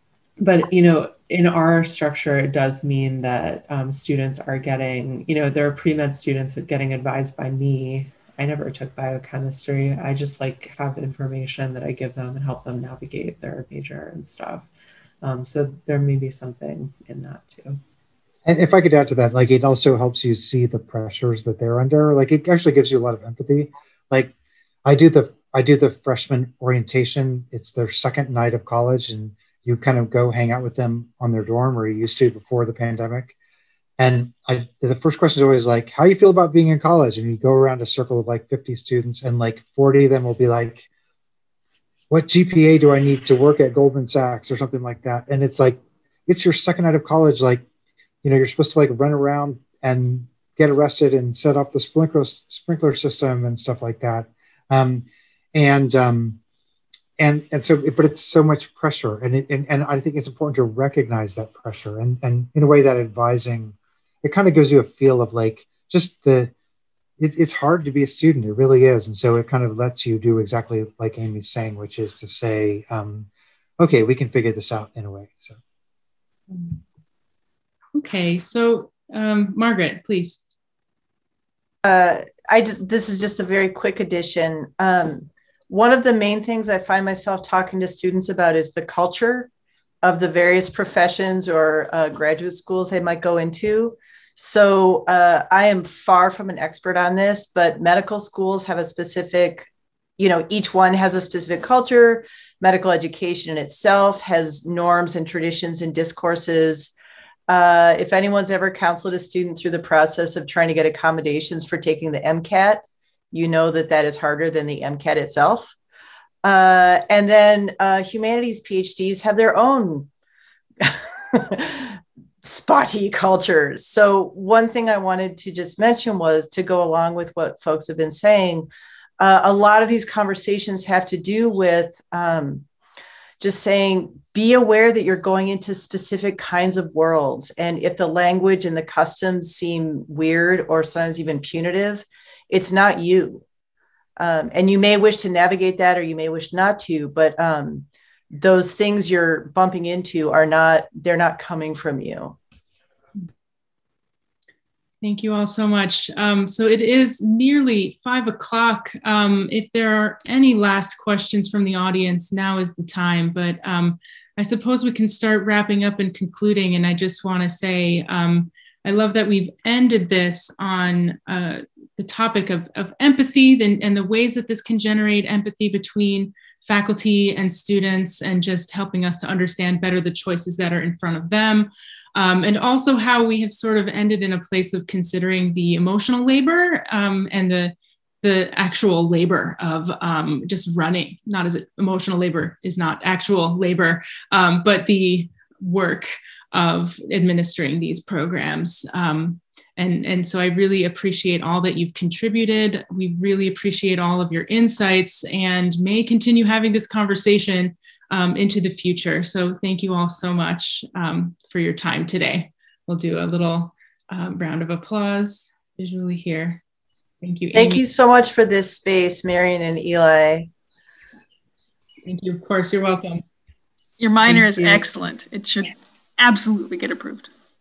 but you know in our structure, it does mean that um, students are getting, you know, there are pre-med students getting advised by me. I never took biochemistry. I just like have information that I give them and help them navigate their major and stuff. Um, so there may be something in that too. And if I could add to that, like it also helps you see the pressures that they're under. Like it actually gives you a lot of empathy. Like I do the I do the freshman orientation. It's their second night of college, and you kind of go hang out with them on their dorm or you used to before the pandemic. And I, the first question is always like, how you feel about being in college? And you go around a circle of like 50 students and like 40 of them will be like, what GPA do I need to work at Goldman Sachs or something like that? And it's like, it's your second night of college. Like, you know, you're supposed to like run around and get arrested and set off the sprinkler sprinkler system and stuff like that. Um, and um, and and so but it's so much pressure and it, and, and i think it's important to recognize that pressure and and in a way that advising it kind of gives you a feel of like just the it, it's hard to be a student it really is and so it kind of lets you do exactly like Aimi's saying which is to say um, okay we can figure this out in a way so okay so um, margaret please uh, I this is just a very quick addition. Um, one of the main things I find myself talking to students about is the culture of the various professions or uh, graduate schools they might go into. So uh, I am far from an expert on this, but medical schools have a specific, you know, each one has a specific culture. Medical education in itself has norms and traditions and discourses. Uh, if anyone's ever counseled a student through the process of trying to get accommodations for taking the MCAT, you know that that is harder than the MCAT itself. Uh, and then uh, humanities PhDs have their own spotty cultures. So, one thing I wanted to just mention was to go along with what folks have been saying, uh, a lot of these conversations have to do with um, just saying, be aware that you're going into specific kinds of worlds. And if the language and the customs seem weird or sometimes even punitive, it's not you. Um, and you may wish to navigate that or you may wish not to, but um, those things you're bumping into are not, they're not coming from you. Thank you all so much. Um, so it is nearly five o'clock. Um, if there are any last questions from the audience, now is the time. But um, I suppose we can start wrapping up and concluding. And I just want to say, um, I love that we've ended this on uh, the topic of, of empathy and, and the ways that this can generate empathy between faculty and students and just helping us to understand better the choices that are in front of them. Um, and also how we have sort of ended in a place of considering the emotional labor um, and the the actual labor of um, just running, not as emotional labor is not actual labor, um, but the work of administering these programs. Um, and, and so I really appreciate all that you've contributed. We really appreciate all of your insights and may continue having this conversation um, into the future. So thank you all so much um, for your time today. We'll do a little um, round of applause visually here. Thank you. Thank you so much for this space, Marion and Eli. Thank you. Of course, you're welcome. Your minor Thank is you. excellent. It should absolutely get approved.